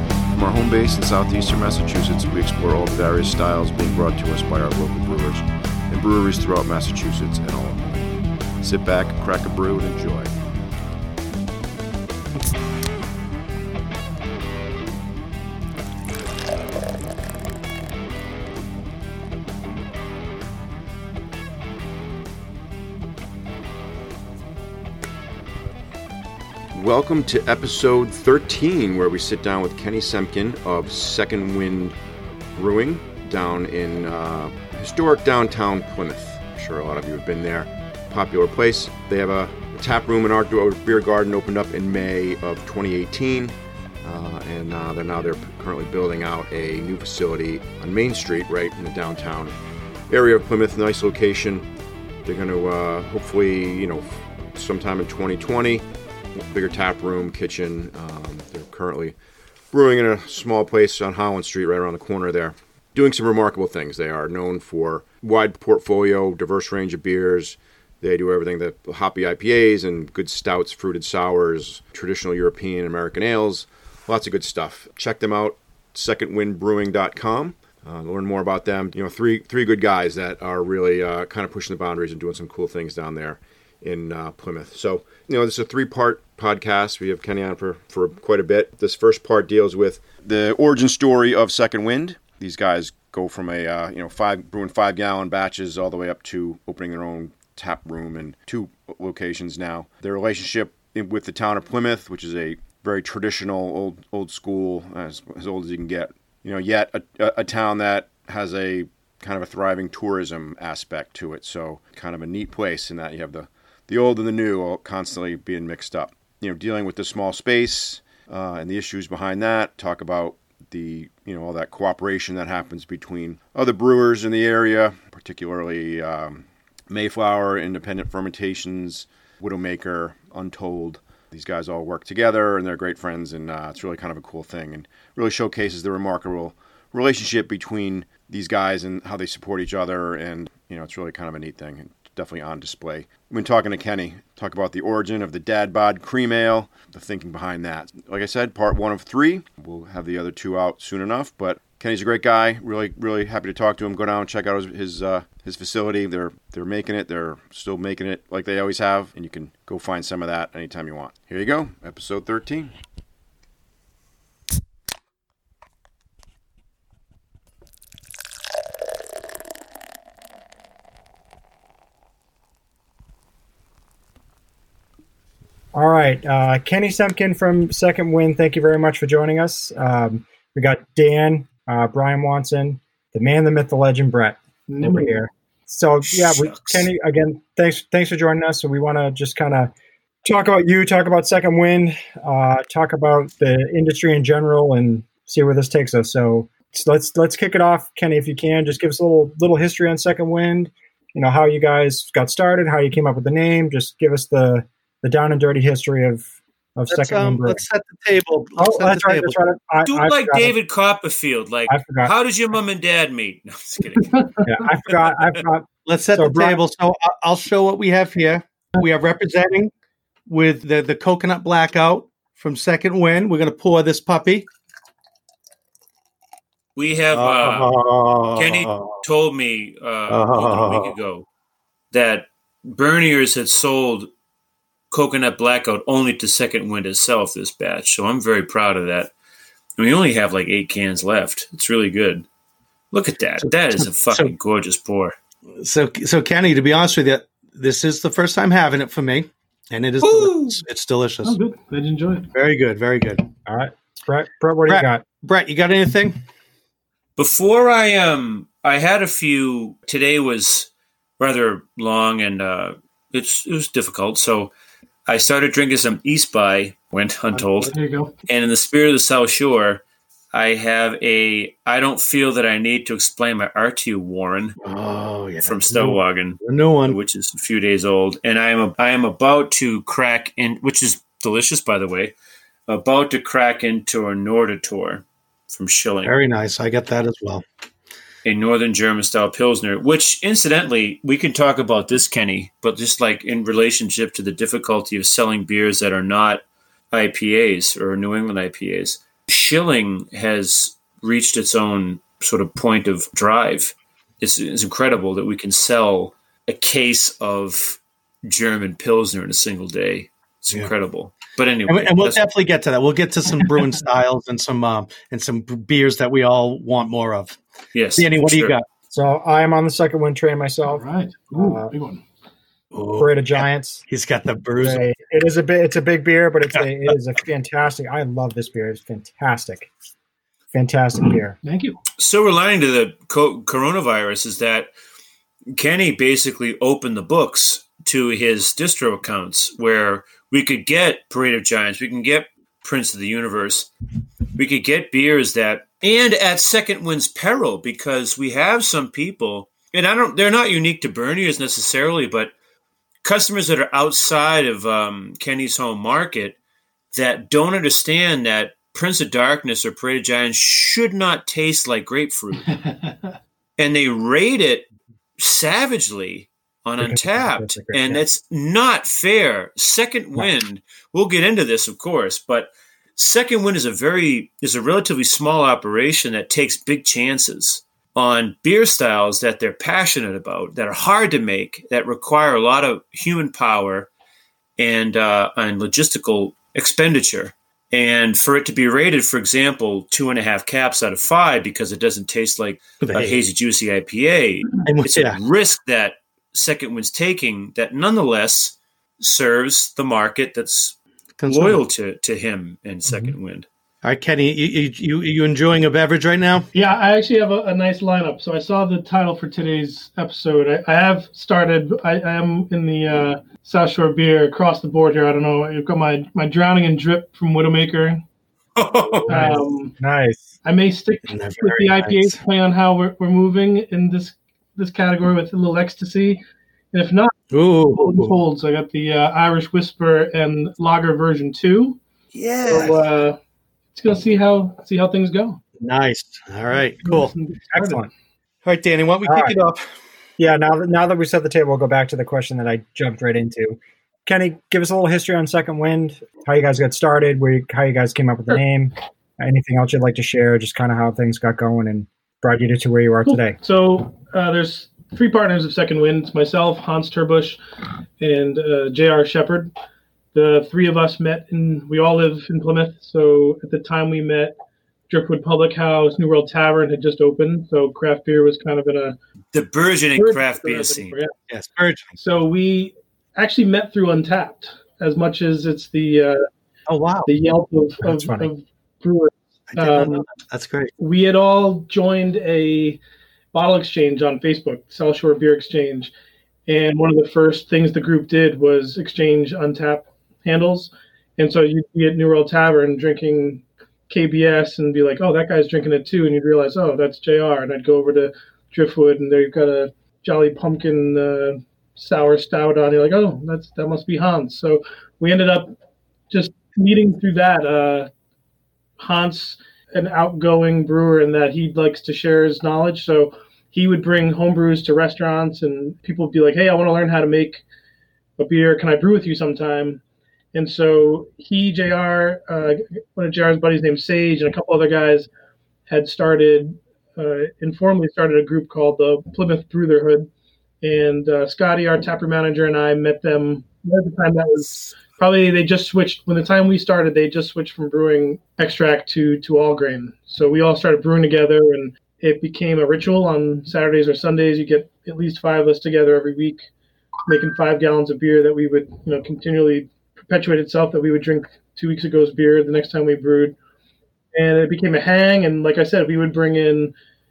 From our home base in southeastern Massachusetts, we explore all the various styles being brought to us by our local brewers and breweries throughout Massachusetts and all over. Sit back, crack a brew, and enjoy. Welcome to episode 13, where we sit down with Kenny Semkin of Second Wind Brewing down in uh, historic downtown Plymouth. I'm sure a lot of you have been there. Popular place. They have a, tap room and outdoor beer garden opened up in May of 2018. Uh, and uh, they're now they're currently building out a new facility on Main Street, right in the downtown area of Plymouth. Nice location. They're going to uh, hopefully, you know, sometime in 2020 bigger tap room, kitchen. Um, they're currently brewing in a small place on Howland Street, right around the corner there. Doing some remarkable things. They are known for wide portfolio, diverse range of beers. They do everything the hoppy IPAs and good stouts, fruited sours, traditional European American ales. Lots of good stuff. Check them out, secondwindbrewing.com. Uh, learn more about them. You know, three three good guys that are really uh, kind of pushing the boundaries and doing some cool things down there in uh, Plymouth. So, you know, this is a three part podcast. We have Kenny on for, for quite a bit. This first part deals with the origin story of Second Wind. These guys go from a, uh, you know, five brewing five gallon batches all the way up to opening their own tap room in two locations now. Their relationship with the town of Plymouth, which is a very traditional, old old school, as, as old as you can get. You know, yet a, a, a town that has a kind of a thriving tourism aspect to it. So kind of a neat place in that you have the the old and the new all constantly being mixed up. You know, dealing with the small space uh, and the issues behind that. Talk about the you know all that cooperation that happens between other brewers in the area, particularly um, Mayflower, Independent Fermentations, Widowmaker, Untold. These guys all work together and they're great friends, and uh, it's really kind of a cool thing and really showcases the remarkable relationship between these guys and how they support each other. And you know, it's really kind of a neat thing definitely on display. Been talking to Kenny, talk about the origin of the Dad Bod Cream Ale, the thinking behind that. Like I said, part one of three. We'll have the other two out soon enough, but Kenny's a great guy. Really, really happy to talk to him. Go down and check out his his, uh, his facility. They're they're making it. They're still making it like they always have, and you can go find some of that anytime you want. Here you go, episode thirteen. All right. Uh, Kenny Semkin from Second Wind, thank you very much for joining us. Um, we got Dan, uh, Brian Watson, the man, the myth, the legend, Brett over here. So yeah, we, Kenny, again, thanks thanks for joining us. So we want to just kind of talk about you, talk about Second Wind, uh, talk about the industry in general, and see where this takes us. So, so let's let's kick it off, Kenny, if you can. Just give us a little little history on Second Wind. You know how you guys got started, how you came up with the name. Just give us the the down and dirty history of of let's, second um, let's set the table. Let's oh, that's right, that's right. I, Do I like forgot. David Copperfield. Like, how does your mom and dad meet? No, I'm just kidding. yeah, I forgot. I forgot. Let's set So, the Brian- table. So I- I'll show what we have here. We are representing with the, the coconut blackout from Second Wind. We're going to pour this puppy. We have uh, Kenny told me uh, more than a week ago that Bernier's had sold coconut blackout only to Second Wind itself this batch. So I'm very proud of that. And we only have like eight cans left. It's really good. Look at that. That is a fucking gorgeous pour. So, so Kenny, to be honest with you, this is the first time having it for me, and it is delicious. it's delicious. Oh, good. Glad you enjoy it. Very good, very good. All right, Brett. Brett, what do Brett. you got? Brett, you got anything? Before I um I had a few today was rather long and uh it's it was difficult. So I started drinking some East by went untold. There you go. And in the spirit of the South Shore, I have a I don't feel that I need to explain my art to you, Warren, Oh yeah, from Stellwagen, a new one. which is a few days old. And I am I am about to crack in which is delicious by the way, about to crack into a Nordator from Schilling. Very nice. I get that as well. A Northern German style Pilsner, which incidentally, we can talk about this, Kenny, but just like in relationship to the difficulty of selling beers that are not IPAs or New England IPAs, Schilling has reached its own sort of point of drive. It's, it's incredible that we can sell a case of German Pilsner in a single day. It's yeah. incredible. But anyway, and, and we'll definitely get to that. We'll get to some brewing styles and some um, and some beers that we all want more of. Yes, Danny, what sure. do you got? So I am on the second wind train myself. All right, Ooh, uh, big one. Parade of Giants. He's got the bruise. It is a bit. It's a big beer, but it's a, it is a fantastic. I love this beer. It's fantastic, fantastic beer. Thank you. So lining to the co- coronavirus is that Kenny basically opened the books to his distro accounts where we could get Parade of Giants, we can get Prince of the Universe, we could get beers that, and at Second Wind's peril, because we have some people, and I don't, they're not unique to Bernier's necessarily, but customers that are outside of um, Kenny's home market that don't understand that Prince of Darkness or Parade of Giants should not taste like grapefruit. and they rate it savagely on Untappd, and it's not fair. Second Wind, we'll get into this, of course, but Second Wind is a very is a relatively small operation that takes big chances on beer styles that they're passionate about, that are hard to make, that require a lot of human power and uh, and logistical expenditure. And for it to be rated, for example, two and a half caps out of five because it doesn't taste like a hazy, juicy IPA, it's yeah. a risk that Second Wind's taking that nonetheless serves the market that's loyal to, to him and 2nd mm-hmm. Wind. All right, Kenny, you, you you enjoying a beverage right now? Yeah, I actually have a, a nice lineup. So I saw the title for today's episode. I, I have started. I, I, am in the uh, South Shore beer across the board here. I don't know. I've got my my drowning and drip from Widowmaker. Oh, um, nice. I may stick with the IPAs, nice. depending on how we're, we're moving in this this category with a little ecstasy. And if not, Ooh. holds. I got the uh, Irish Whisper and Lager version two. Yeah. So, uh, let's go see how see how things go. Nice. All right. Cool. Excellent. All right, Danny. Why don't we All kick right. it off? Yeah. Now that now that we set the table, we'll go back to the question that I jumped right into. Kenny, give us a little history on Second Wind. How you guys got started? Where you, how you guys came up with the name? Anything else you'd like to share? Just kind of how things got going and brought you to where you are cool. today. So uh, there's three partners of Second Wind: myself, Hans Terbush, and uh, J.R. Shepard the three of us met and we all live in Plymouth. So at the time we met, Driftwood Public House, New World Tavern had just opened, so craft beer was kind of in a the burgeoning craft beer scene. Yeah. Yes, burgeoning. So we actually met through Untappd, as much as it's the uh, oh wow the Yelp of, of, of brewers. Um, That's great. We had all joined a bottle exchange on Facebook, South Shore Beer Exchange, and one of the first things the group did was exchange Untappd handles. And so you'd be at New World Tavern drinking KBS and be like, oh, that guy's drinking it too. And you'd realize, oh, that's JR. And I'd go over to Driftwood and they've got a Jolly Pumpkin uh, sour stout on. You're like, oh, that's that must be Hans. So we ended up just meeting through that. Uh, Hans, an outgoing brewer, in that he likes to share his knowledge. So he would bring home brews to restaurants, and people would be like, hey, I want to learn how to make a beer. Can I brew with you sometime? And so he, JR, uh, one of JR's buddies named Sage, and a couple other guys had started, uh, informally started a group called the Plymouth Brotherhood. And uh, Scotty, our taproom manager, and I met them at the time that was probably they just switched when the time we started they just switched from brewing extract to to all grain so we all started brewing together and it became a ritual on saturdays or sundays you get at least five of us together every week making five gallons of beer that we would you know continually perpetuate itself that we would drink two weeks ago's beer the next time we brewed. And it became a hang. And like I said, we would bring in,